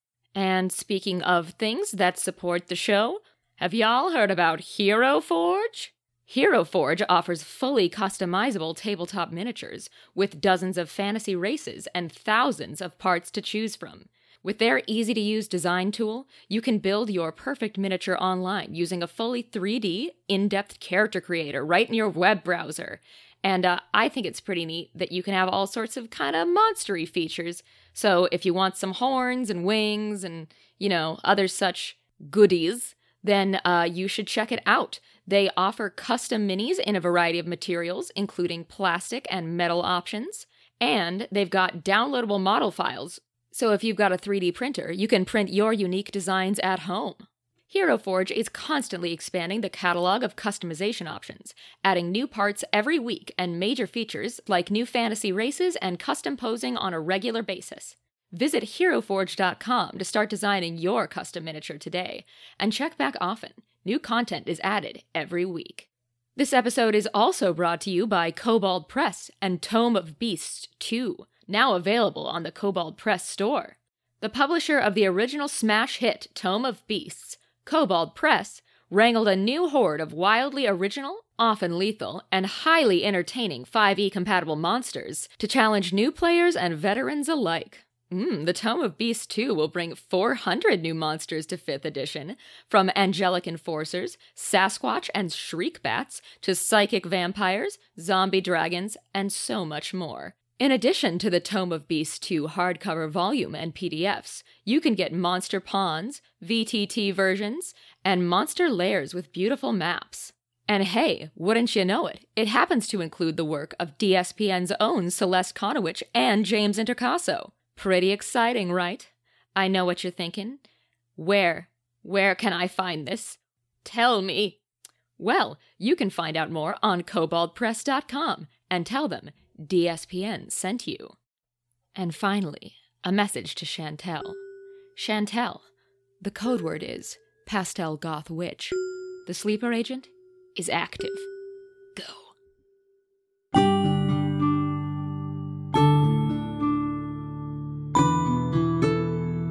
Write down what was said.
And speaking of things that support the show, have y'all heard about Hero Forge? Hero Forge offers fully customizable tabletop miniatures with dozens of fantasy races and thousands of parts to choose from. With their easy to use design tool, you can build your perfect miniature online using a fully 3D, in depth character creator right in your web browser. And uh, I think it's pretty neat that you can have all sorts of kind of monstery features. So if you want some horns and wings and, you know, other such goodies, then uh, you should check it out. They offer custom minis in a variety of materials, including plastic and metal options. And they've got downloadable model files. So if you've got a 3D printer, you can print your unique designs at home. Hero Forge is constantly expanding the catalog of customization options, adding new parts every week and major features like new fantasy races and custom posing on a regular basis. Visit heroforge.com to start designing your custom miniature today and check back often. New content is added every week. This episode is also brought to you by Kobold Press and Tome of Beasts 2, now available on the Kobold Press store. The publisher of the original smash hit Tome of Beasts, Kobold Press, wrangled a new horde of wildly original, often lethal, and highly entertaining 5e compatible monsters to challenge new players and veterans alike. Mm, the Tome of Beasts 2 will bring 400 new monsters to 5th edition, from angelic enforcers, Sasquatch and Shriek Bats, to psychic vampires, zombie dragons, and so much more. In addition to the Tome of Beasts 2 hardcover volume and PDFs, you can get monster pawns, VTT versions, and monster lairs with beautiful maps. And hey, wouldn't you know it, it happens to include the work of DSPN's own Celeste Konowich and James Intercasso. Pretty exciting, right? I know what you're thinking. Where? Where can I find this? Tell me. Well, you can find out more on koboldpress.com and tell them DSPN sent you. And finally, a message to Chantel. Chantel, the code word is Pastel Goth Witch. The sleeper agent is active. Go.